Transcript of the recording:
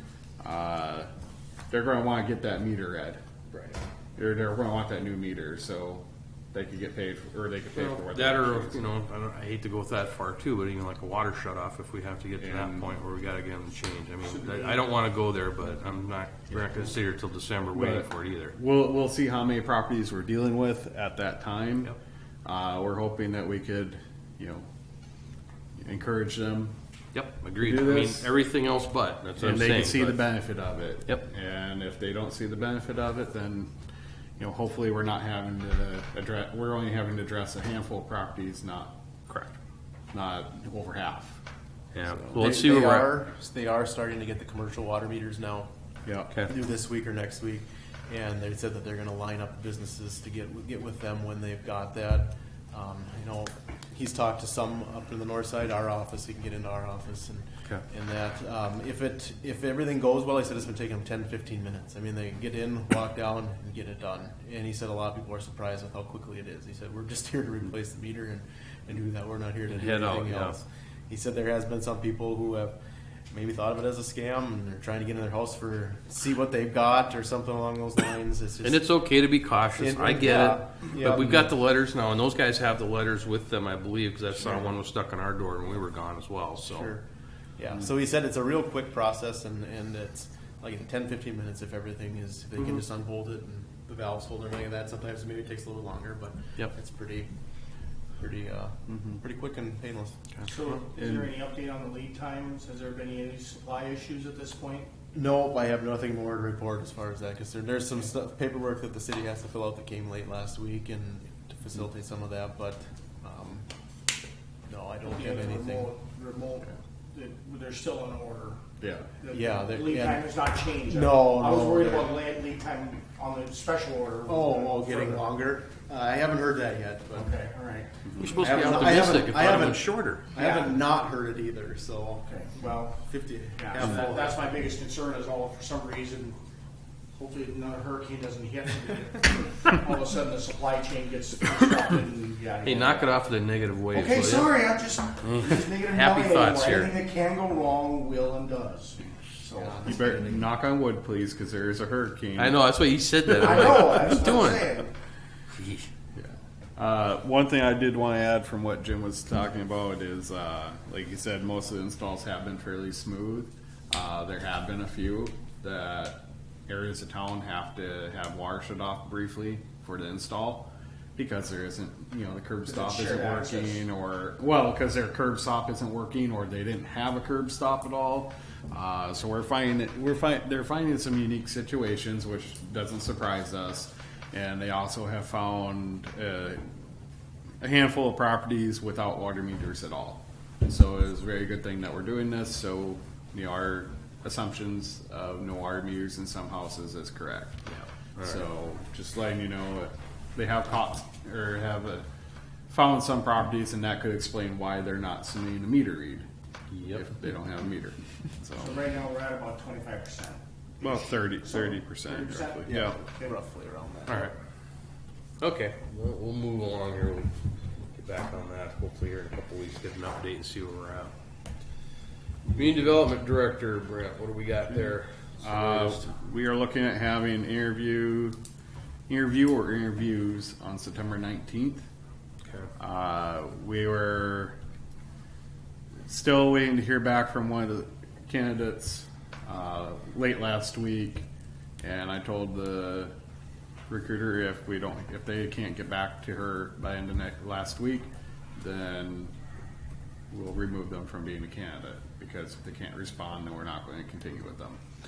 uh, they're gonna wanna get that meter read. Right. They're, they're gonna want that new meter, so they could get paid, for- or they could pay for what. That they or, choose. you know, I don't, I hate to go that far too, but even like a water shut off, if we have to get to that And- point where we gotta get them to change, I mean, I I don't wanna go there, but I'm not, we're not gonna sit here till December waiting But for it either. We'll, we'll see how many properties we're dealing with at that time. Yep. Uh, we're hoping that we could, you know, encourage them Yep, agreed, I Do mean, this. everything else but, that's what I'm and they saying. can see the but- benefit of it. Yep. And if they don't see the benefit of it, then, you know, hopefully we're not having to address, we're only having to address a handful of properties, not, Correct. not over half. Yeah, well, let's They- see where they we're at. are, They are starting to get the commercial water meters now, Yeah. Okay. either this week or next week. And they said that they're gonna line up businesses to get, get with them when they've got that. Um, you know, he's talked to some up in the north side, our office, he can get into our office and, Okay. and that, um, if it, if everything goes well, he said it's been taking them ten, fifteen minutes. I mean, they get in, walk down, and get it done. And he said a lot of people are surprised with how quickly it is. He said, we're just here to replace the meter and, and do that. We're not here to do Head out, anything yeah. else. He said there has been some people who have maybe thought of it as a scam and they're trying to get in their house for see what they've got or something along those lines. It's just And it's okay to be cautious. And- I and- get yeah, it. yeah. But we've got the letters now, and those guys have the letters with them, I believe, because I saw one was stuck on our door and we were gone as well, so. sure. Yeah. So he said it's a real quick process and, and it's like in 10, 15 minutes if everything is if they Mm-hmm. can just unbolt it and the valves hold and everything like that. Sometimes maybe it takes a little longer, but Yep. Mm-hmm. it's pretty pretty uh, pretty quick and painless. So is there any update on the lead times? Has there been any supply issues at this point? Nope, I have nothing more to report as far as that concerned. There's some stuff, paperwork that the city has to fill out that came late last week and to facilitate some of that, but, um, no, I don't have The anything. remote- Remote, that- they're still on order. Yeah. The Yeah, they're- Lead and- time has not changed. No, I was no, worried they're- about lead, lead time on the special order. Oh, oh, getting For- longer? Uh, I haven't heard that yet, but Okay, all right. You're supposed to be I haven't- I optimistic. haven't- If I I had been haven't- shorter. I haven't not heard it either, so Okay, well, fifty. yeah, half that- full. that's my biggest concern is all, for some reason, hopefully another hurricane doesn't hit. All of a sudden, the supply chain gets disrupted and yada, Hey, yada, knock yada. it off with a negative wave. Okay, will ya? sorry, I'm just, I'm just making a Mm. Happy note thoughts anymore. here. Anything that can go wrong will and does. So You better knock on wood, please, because there is a hurricane. I know, that's why you said that. I I'm like, know. what are That's you what doing? I'm saying. Yeesh. Uh, one thing I did want to add from what Jim was talking about is, uh, like you said, most of the installs have been fairly smooth. Uh, there have been a few that areas of town have to have water shut off briefly for the install because there isn't, you know, the curb stop shared isn't access. working or, well, because their curb stop isn't working or they didn't have a curb stop at all. Uh, so we're finding, that- we're find, they're finding some unique situations, which doesn't surprise us. And they also have found, uh, a handful of properties without water meters at all. So it's a very good thing that we're doing this, so, you know, our assumptions of no water meters in some houses is correct. So, just letting you know, uh, they have caught, or have uh, found some properties, and that could explain why they're not submitting a meter read. If they don't have a meter, so, So right now we're at about 25 percent. well, thirty, thirty percent roughly, yeah. Roughly around that. All right. Okay, we'll, we'll move along here. We'll get back on that hopefully here in a couple weeks, get an update and see where we're at. Community Development Director, Brent, what do we got there? Uh, we are looking at having interview, interview or interviews on September nineteenth. Okay. Uh, we were still waiting to hear back from one of the candidates uh, late last week, and I told the recruiter if we don't, if they can't get back to her by end of next last week, then we'll remove them from being a candidate because if they can't respond, then we're not going to continue with them.